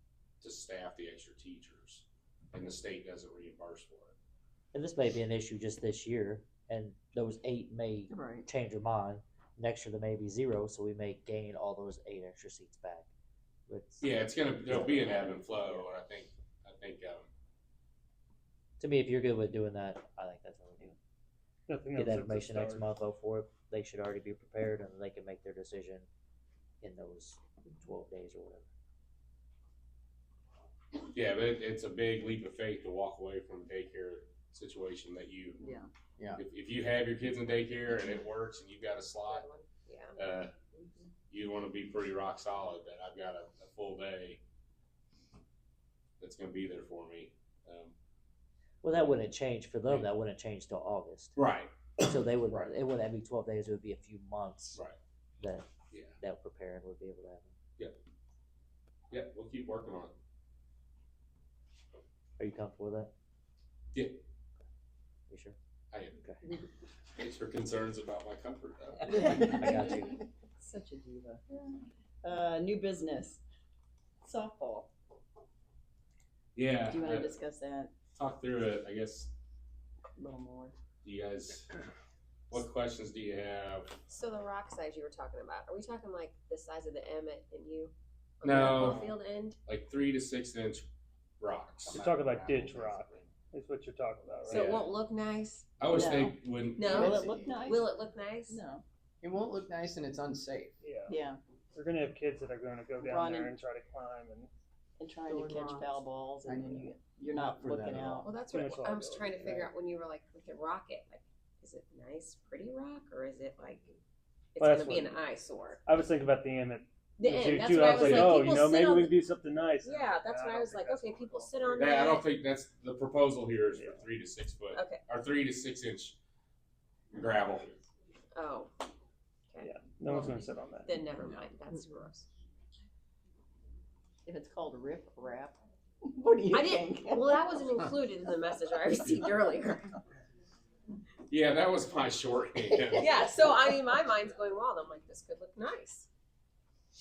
to staff the extra teachers, and the state doesn't reimburse for it. And this may be an issue just this year, and those eight may Right. change your mind. Next year, there may be zero, so we may gain all those eight extra seats back. But Yeah, it's gonna there'll be an ebb and flow, and I think I think um, to me, if you're good with doing that, I think that's what we do. Nothing Get else that at the information next start. month, oh, for it. They should already be prepared and they can make their decision in those twelve days or whatever. yeah, but it, it's a big leap of faith to walk away from a daycare situation that you Yeah. if, if you have your kids in daycare and it works and you've got a slot, Yeah. uh, you want to be pretty rock solid that I've got a, a full day that's gonna be there for me. Um, Well, that wouldn't change for them. Yeah. That wouldn't change till August. right, So they would, Right. it wouldn't be twelve days, it would be a few months right, that, Yeah. that preparing would be able to happen. yeah, we'll keep working on it. Are you comfortable with that? Yeah. You sure? I am. Okay. Thanks for concerns about my comfort though. I got you. Such a diva. Uh, new business, softball. Yeah, Do you want to I- discuss that talk through it. I guess a little more? you guys what questions do you have So the rock size you were talking about, are we talking like the size of the M at, and you? on the No. football Field end? like three to six inch rocks You're talking about ditch rock. Is what you're talking about, So right? it Yeah. won't look nice? i always No. think when No. Will it look nice? Will it look nice? No. It won't look nice and it's unsafe. Yeah. Yeah, We're gonna have kids that are gonna go down Run there and- and try to climb and and trying to Going catch wrong. foul balls and then you, you're Not not for that looking at all. out. Well, that's Too what much I was trying to liability, figure out when you were like with the rocket, like, is it nice, pretty rock, or is it like, it's Well, that's gonna be an what- eyesore? I was thinking about the Emmett The too, end, that's too. what I was like, oh, you people know, sit maybe on we the can do something nice. And Yeah, like, that's "Nah, what I don't was think like, that's okay, what people we're sit doing." on That- i Yeah. don't think that's the proposal here is Yeah. for three to six foot Okay. or three to six inch gravel Oh, No one's gonna sit on that. then never mind. That's gross. If it's called rip wrap, what do you I think? didn't. Well, that wasn't included in the message I received earlier. yeah that was my shorthand Yeah. So I mean, my mind's going wild. I'm like, this could look nice.